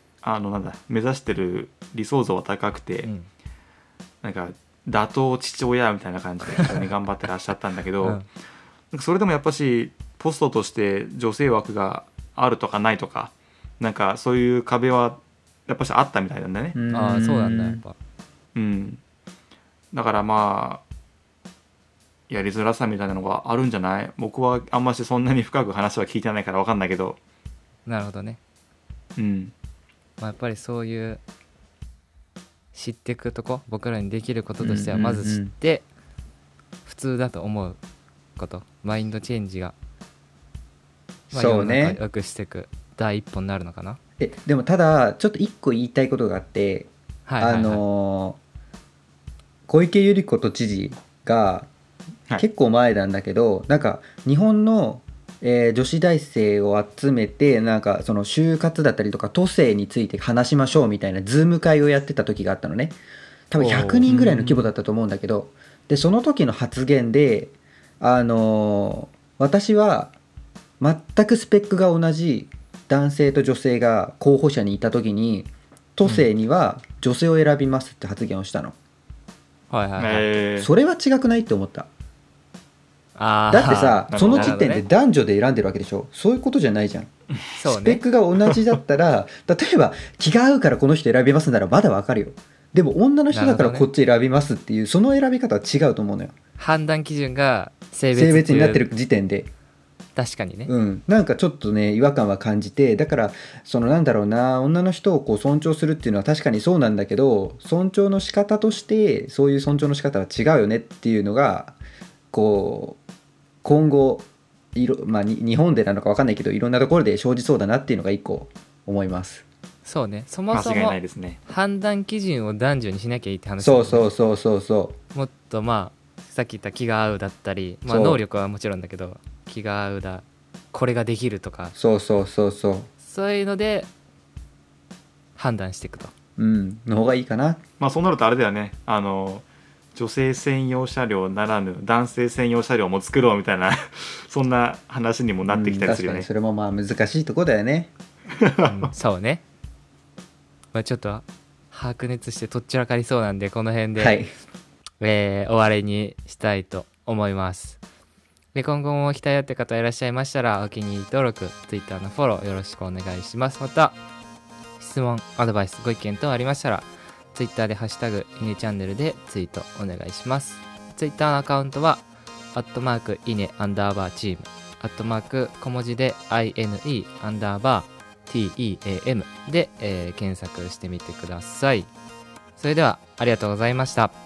あのなんだ目指してる理想像は高くて、うんなんか打倒父親みたいな感じで非常に頑張ってらっしゃったんだけ ど、うなんんかそれでもやっぱしポストとして女性枠があるとかないとかなんかそういう壁はやっぱしあったみたいなんだね、うんああそうなんだやっぱうん、だからまあやりづらさみたいなのがあるんじゃない僕はあんましそんなに深く話は聞いてないから分かんないけど、なるほどね、うん、まあ、やっぱりそういう知っていくとこ僕らにできることとしてはうんまうんうんず知って普通だと思うことマインドチェンジが、まあ、そうね世の中良くしていく第一歩になるのかなえでもただちょっと一個言いたいことがあって、はいはい、はい、あのー小池百合子都知事がはい結構前なんだけど、なんか日本の、えー女子大生を集めてなんかその就活だったりとか都政について話しましょうみたいなズーム会をやってた時があったのね多分おー100人ぐらいの規模だったと思うんだけどでその時の発言であのー私は全くスペックが同じ男性と女性が候補者にいた時に都政には女性を選びますって発言をしたの、はいはいはい、えーそれは違くないって思ったあーだってさなるそほどの時点で男女で選んでるわけでしょそういうことじゃないじゃん、そうスペねックが同じだっ たら例えば気が合うからこの人選びますならまだわかるよでも女の人だからなるほどねこっち選びますっていう、その選び方は違うと思うのよ判断基準が性別性別になっていうる時点で確かにね、うん、なんかちょっとね違和感は感じてだからそのなんだろうな女の人をこう尊重するっていうのは確かにそうなんだけど尊重の仕方としてそういう尊重の仕方は違うよねっていうのがこう今後いろ、まあ、に日本でなのか分かんないけどいろんなところで生じそうだなっていうのが一個思います。そうねそもそ間違いもないですね判断基準を男女にしなきゃいいって話だもそんうねそうそうそうそもっとまあさっき言った気が合うだったり、まあ、そう能力はもちろんだけど気が合うだこれができるとかうそうそうそうそそういうので判断していくとう、うん、の方がいいかな。まあそうなるとあれだよねあの女性専用車両ならぬ男性専用車両も作ろうみたいな そんな話にもなってきたりするようん確かにねそれもまあ難しいとこだよね。 うんそうね、まあ、ちょっと白熱してとっちらかりそうなんでこの辺で、はい、えー終わりにしたいと思いますで今後も期待よって方いらっしゃいましたらお気に入り登録 Twitter のフォローよろしくお願いしますまた質問アドバイスご意見等ありましたら Twitter で「ハッシュタグイネチャンネル」でツイートお願いします Twitter のアカウントはアットマークイネアンダーバーチームアットマーク小文字で INE アンダーバー TEAM で、えー検索してみてくださいそれではありがとうございました